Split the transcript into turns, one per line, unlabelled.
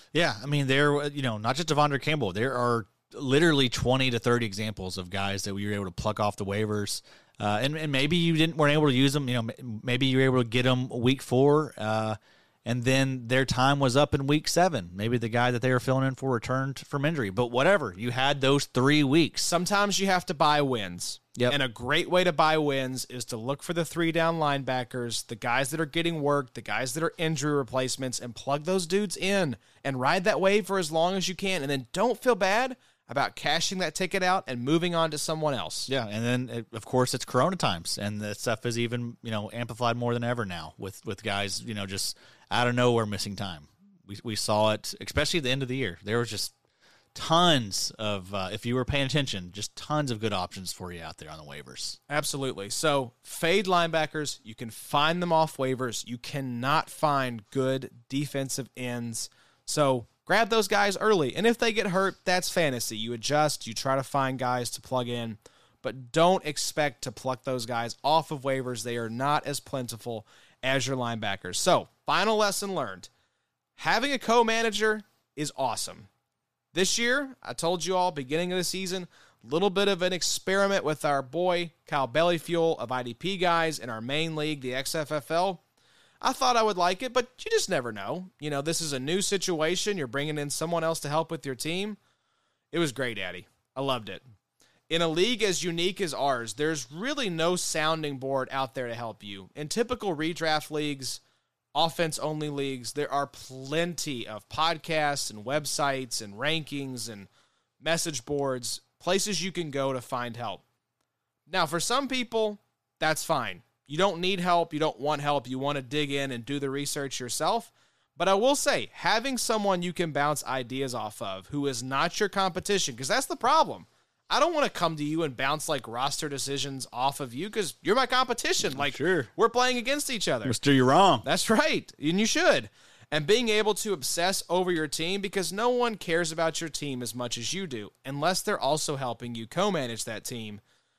Yeah, I mean, there, uh, you know, not just Devondre Campbell. There are literally twenty to thirty examples of guys that we were able to pluck off the waivers, uh, and and maybe you didn't weren't able to use them. You know, m- maybe you were able to get them week four, uh, and then their time was up in week seven. Maybe the guy that they were filling in for returned from injury, but whatever. You had those three weeks.
Sometimes you have to buy wins.
Yep.
And a great way to buy wins is to look for the three down linebackers, the guys that are getting work, the guys that are injury replacements, and plug those dudes in and ride that wave for as long as you can. And then don't feel bad about cashing that ticket out and moving on to someone else.
Yeah, and then it, of course it's Corona times, and that stuff is even you know amplified more than ever now with with guys you know just out of nowhere missing time. We we saw it especially at the end of the year. There was just tons of uh, if you were paying attention, just tons of good options for you out there on the waivers.
Absolutely. So fade linebackers, you can find them off waivers. You cannot find good defensive ends. So grab those guys early. And if they get hurt, that's fantasy. You adjust, you try to find guys to plug in, but don't expect to pluck those guys off of waivers. They are not as plentiful as your linebackers. So, final lesson learned having a co manager is awesome. This year, I told you all beginning of the season, little bit of an experiment with our boy Kyle Bellyfuel of IDP guys in our main league, the XFFL. I thought I would like it, but you just never know. You know, this is a new situation. You're bringing in someone else to help with your team. It was great, Daddy. I loved it. In a league as unique as ours, there's really no sounding board out there to help you. In typical redraft leagues, offense only leagues, there are plenty of podcasts and websites and rankings and message boards, places you can go to find help. Now, for some people, that's fine. You don't need help, you don't want help, you want to dig in and do the research yourself. But I will say, having someone you can bounce ideas off of who is not your competition, because that's the problem. I don't want to come to you and bounce like roster decisions off of you because you're my competition. Like,
Sure.
we're playing against each other.
Mister, you're wrong.
That's right. And you should. And being able to obsess over your team because no one cares about your team as much as you do, unless they're also helping you co manage that team.